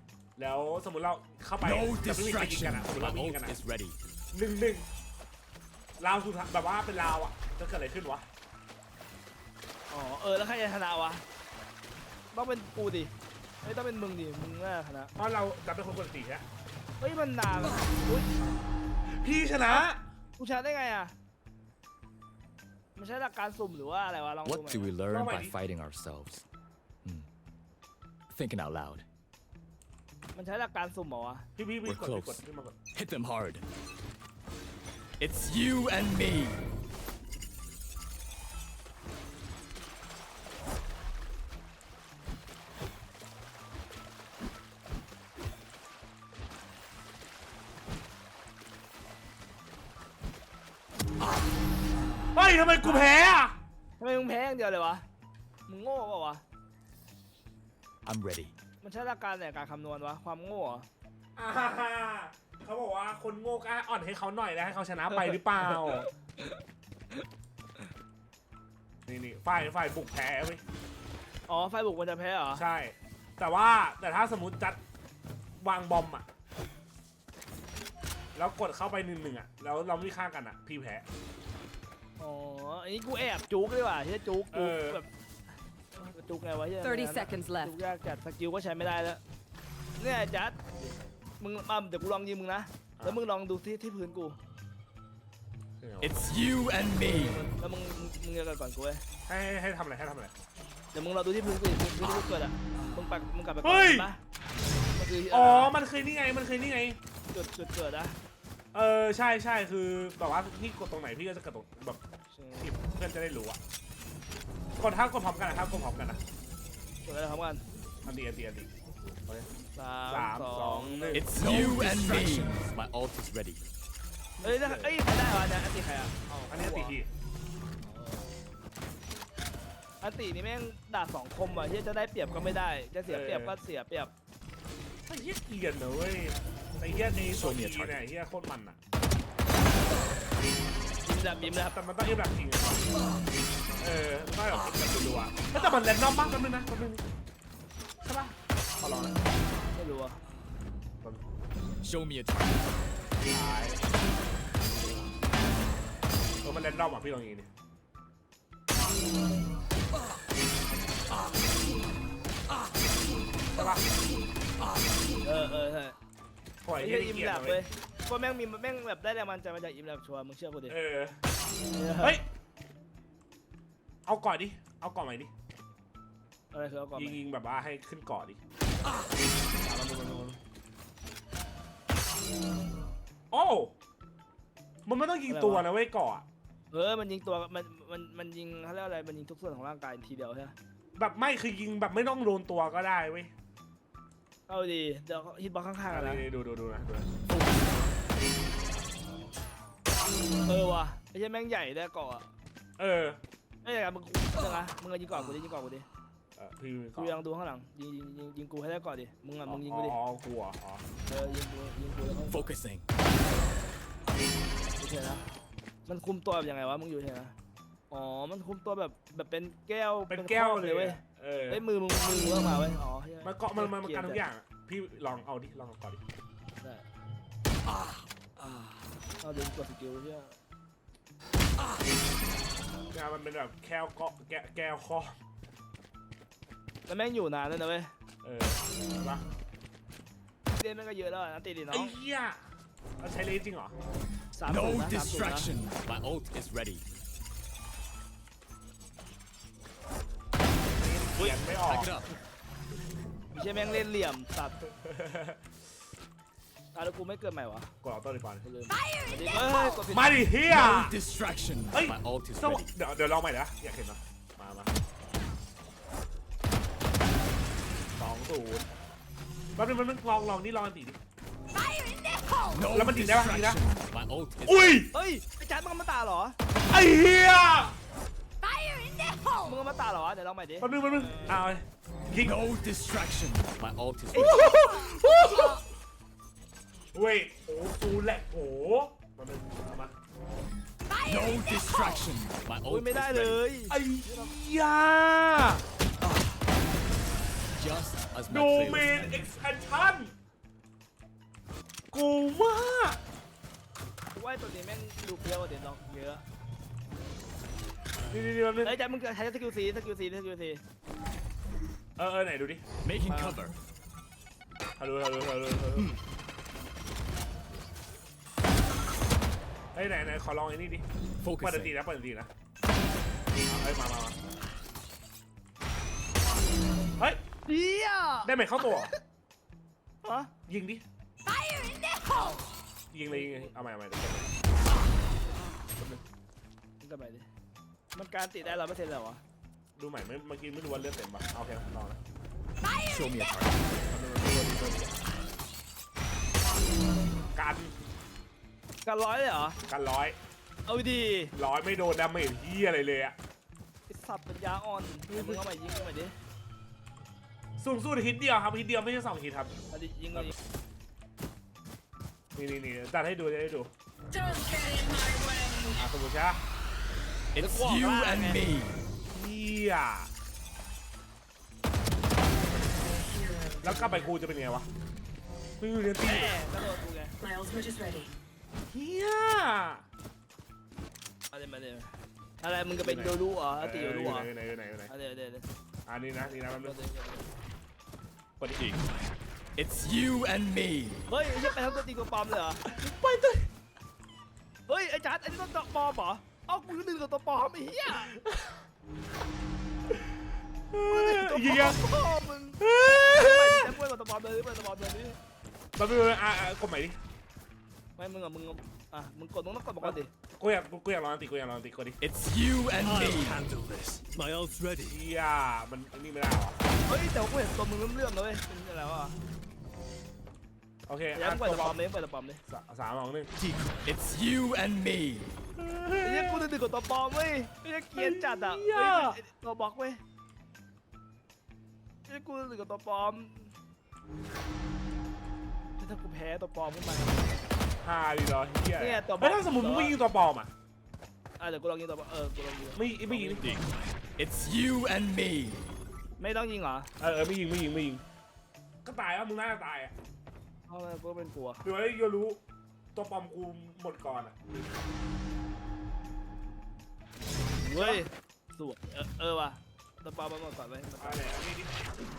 แล้วสมมติเราเข้าไป No จะไม่มีใครยิงกัน distraction. อะสมมติ My เราไม่ยิงกัน ult อะ is ready. หนึ่งหนึ่งลาวสุดท้ายแบบว่าเป็นลาวอะจะเกิดอะไรขึ้นวะอ๋อเออแล้วใครจะชนะวะต้องเป็นกูดิไม่ต้องเป็นมึงดิมึงน่าชนะเพราะเราจะเป็นคนกดสีฮะเฮ้ยมันนานอุ้ย พี่ชนะกูชนะได้ไงอ่ะมันใช้หลักการสุ่มหรือว่าอะไรวะลองดู What do we learn by fighting ourselves? Hmm. Thinking out loud. We're close. Hit them hard. It's you and me. ทำไมกูแพ้อะทำไมมึงแพ้อย่างเดียวเลยวะ มึงโง่เปล่าวะ I'm ready. มันใช้หลักการในการคำนวณวะ ความโง่เหรออ่าเขาบอกว่าคนโง่ก็อ่อนให้เขาหน่อยแล้วให้เขาชนะไปหรือเปล่า นี่นี่ฝ่ายฝ่ายบุกแพ้เว้ยอ๋อ ไฟบุกมันจะแพ้เหรอ ใช่ แต่ว่าแต่ถ้าสมมติจัดวางบอมอะแล้วกดเข้าไปหนึ่งหนึ่งอะแล้วเราไม่ฆ่ากันอะพี่แพ้ อ๋ออันนี้กูแอบจุกดีกว่าเฮ้ยจุกเอจุกอ แบบจุกไงวะเฮ้ย30 seconds จุ left. กยากจัดสกิลก็ใช้ไม่ได้แล้วเนี่ยจัดมึงมาเดี๋ยวกูลองยิงมึงนะแล้วมึงลองดูที่ที่พื้นกู It's you and me. แล้วมึงมึงมึงจะเกิดก่อนกูเว้ยให้ให้ให้ทำอะไรให้ทำอะไร เดี๋ยวมึงรอดูที่พื้นกูดิพื้นที่กูเกิดอะมึงปักมึงกลับไปก่อนเฮ้ย เห็นปะมันคืออ๋อ๋ออมันเคยนี่ไง มันเคยนี่ไง จุดจุดเกิดนะเออ ใช่ใช่คือแบบว่าพี่กดตรงไหนพี่ก็จะกดตรงแบบใช่ ที่เพื่อนจะได้รู้อะกดท่ากดพร้อมกันนะท่ากดพร้อมกันนะจุดอะไรพร้อมกันอันดีอันดีอันดีโอเคสามสามสสอองงหนึ่ง It's you and me. My ult is ready. เอ้ยแล้วเอ้ยใครได้วะเนี่ยอันตีใครอะเาอันนี้ตีทีอันตีนี่แม่งดาบสองคมอะที่จะได้เปรียบก็ไม่ได้ จะเสียเปรียบก็เสียเปรียบไอ้เหี้ยเกลียนนะเว้ยไอ้เหี้ยในโซเชียลเนี่ยไอ้เหี้ยโคตรมันอะยิ้ มแล้วยิ้มแล้วแต่มันต้องเอ็มแบบจริงอะเออต้องแบบแบบดูอะแต่มันแรนดอมมากแป๊บนึงนะแป๊บนึงใช่ปะขอลองนะไม่รู้อะ Show me a target. ตายเออมันแรนดอมอะพี่ลองยิงดิใช่ปะเออเออใช่ ปล่อยไอ้ให้เหี้ยได้ยิ้มเกียแลร์บเลเว้ยย ว่าแม่งมีแม่งแบบได้แรงมันใจมาจากยิ้มแลบชัวร์มึงเชื่อกูดิเออ เฮ้ย เอาก่อนดิ เอาก่อนใหม่ดิ อะไรคือเอาก่อนยิงยิงแบบว่าให้ขึ้นเกาะดิโอ้มันไม่ต้องยิงตัวนะเว้ยเกาะอะเออมันยิงตัวมันมันมันยิงเขาเรียกอะไรมันยิงทุกส่วนของร่างกายทีเดียวใช่ไหมแบบไม่คือยิงแบบไม่ต้องโดนตัวก็ได้เว้ยเอาดีเดี๋ยวฮิตบอลข้างๆกันนะ นี่ดูดูดูนะดูนะ เออว่ะไอ้เหี้ยแม่งใหญ่ได้เกาะอะเออเอ้ยมึงเดี๋ยวนะมึงอะยิงก่อนกูดิยิงก่อนกูดิเออพี่กูยังดูข้างหลังยิงยิงยิงยิงกูให้ได้ก่อนดิมึงอะมึงยิงกูดิอ๋อกลัวอ๋อเออยิงกูยิงกูแล้วก็ Focusing. โอเคนะมันคุมตัวแบบยังไงวะมึงอยู่เห็นนะอ๋อมันคุมตัวแบบแบบเป็นแก้วเป็นแก้วข้อเลยเว้ยเออเอ้ยมือมึงมือมึงเอามาเว้ยอ๋อหี้ยมันเกาะมันมันมันเกลียกันดทุกอย่างอะพี่ลองเอาดิลองเอาก่อนดิได้ เอาดึงกดสกิลเชี่ยงานมันเป็นแบบแก้วเกาะแก้วแก้วข้อแล้วแม่งอยู่นานด้วยนะเว้ยเออเห็นปะเล่นแม่งก็เยอะแล้วอะนะตีดิน้อไอ้งเหี้ยเราใช้เลนจริงเหรอสามศูนย์ No นะสามศูนย์นะ distraction. My ult is ready. เขียนไม่ออก Back it up. ไม่ใช่แม่งเล่นเหลี่ยมสัตว์ อะแล้วกูไม่เกิดใหม่วะกดออโต้ดีกว่ากูลืมเฮ้ยกดผิดมาดิเฮีย No distraction. Hey, My ult is สว ready. เดี๋ยวเดี๋ยวลองใหม่นะอยากเห็นนะมามาสองศูนย์แป๊บนึงมันลองลองนี่ลองอันตีดิ No Laman din, laman din, distraction. My ult is อุ้ย เฮ้ยไอ้จัดมึงเอามาตาเหรอไอ้เฮียมึงเอามาตาเหรอเดี๋ยวลองใหม่ดิแป๊บนึงแป๊บนึงเอาเลยยิง No distraction. My ult is โอ้ ready. โหเว้ยโอ้ซูแหลกโอ้แป๊บนึงเอามา No distraction. My อุ้ย ult ไม่ is ได้เล ready. ยไอ้เหี้ย Just as โด my เม players. นเอ็กซ์แพนชั่นกูมากกูว่าไอ้ตัวนี้แม่งดูเปรี้ยวกว่าเดี๋ยวลองเยอะนี่นี่นี่แป๊บนึงเฮ้ยจัดมึงใช้สกิลซีสกิลซีสกิลซีเออเออไหนดูดิ Making Wow. cover. ฮัลโหลฮัลโหลฮัลโหลฮัลโหล ฮ้ยไหนไหนขอลองไอ้นี่ดิเปิดดนตรี Focusing. นะเปิดดนตรีนะเฮ้ยมามามาเฮ้ยเดียได้ไหมเข้าตัวเหรอฮะยิงดิยิงเลยยิงเลยเอาใหม่เอาใหม่เดี๋ยวเก็บไว้มึงกลับไปดิมันการติดได้ร้อยเปอร์เซ็นต์แล้ววะดูใหม่ไม่เมื่อกี้ไม่รู้ว่าเลือดเต็มปะเอาโอเคลองนะ Show me a target. กัน การร้อยเลยเหรอ กันร้อยเอาดีร้อยไม่โดนดาเมจเหี้ยอะไรเลยอะไอ้สัตว์ปัญญาอ่อนมึงเอาใหม่ยิงเอาใหม่ดิสูงสุดฮิตเดียวครับฮิตเดียวไม่ใช่สองฮิตครับ เอาดิยิงเลยนี่นี่นี่จัดให้ดูจัดให้ดู Don't get in my way. อะสมมติใช่ปะ It's walk you around, and man. me. เหี้ยแล้วกลับไปกูจะเป็นไงวะไม่อยู่เรียนตี แม่กระโดดกูไง My ultimate is ready. เฮียเอาเดี๋ยวมาเดี๋ยวอะไรมึงก็เป็นโยรูเหรอเอาติโยรูเหรออยู่ไหนอยู่ไหนอยู่ไหนเอาเดี๋ยวเดี๋ยวเดี๋ยวอันนี้นะนี่นะแป๊บนึเอางเดี๋ยวเดี๋ยวกดอีก It's you and me. เฮ้ยไอ้เหี้ยไปทั้งตัวจริงตัวปลอมเลยเหรอไปตัวเฮ้ยไอ้จัดไอ้นี่ต้องตัวปลอมเหรอเอ้ากูนึกถึงตัวปลอมไอ้เหี้ยยิงยังตัวปลอมมึงไม่ดิจะพูดตัวปลอมเลยไม่ตัวปลอมเลยนี่มาไปอะอะกดใหม่ดิ ไม่มึงอะมึงอะมึงกดมึงต้องกดปกติกูอยากกูอยากลองอันติกูอยากลองอันติกดดิ It's you and I'll me. handle this. My ult's ready. เฮียมันอันนี้ไม่ได้หรอเฮ้ยแต่ว่ากูเห็นตัวมึงเลื่อมๆนะเว้ยเป็นอะไรวะโอเคอย่าอะเพิ่งเปิดตัวตัวปปลลออมมเลยเปิดตัวปลอมเลยสาสามสองหนึ่ง It's you and me. ไอ้เหี้ยกูนึกถึงตัวปลอมเว้ยไอ้เหี้ยเกรียนจัดอะเหี้เฮ้ยยไอ้ตัวบล็อกเว้ยไอ้เหี้ยกูนึกถึงตัวปลอมถ้ากูแพ้ตัวปลอมขึ้นมา ฮาดีเหรอเฮียเนี่ยตัวบอลเฮ้ยถ้าสมมติมึงไม่ยิงตัวปลอมอะอะเดี๋ยวกูลองยิงตัวปลอมเออกูลองยิงไม่ไม่ยิงดิ It's you and me. ไม่ต้องยิงเหรอเออเออไม่ยิงไม่ยิงไม่ยิงก็ตายแล้วมึงน่าจะตายอะเพราะว่ากูเป็นกลัวดูไอ้โยรู้ตัวปลอมกูหมดก่อนอะเว้ยสวยเออเออว่ะตัวปลอมมันหมดก่อนเว้ยอะไรอันนี้ดิ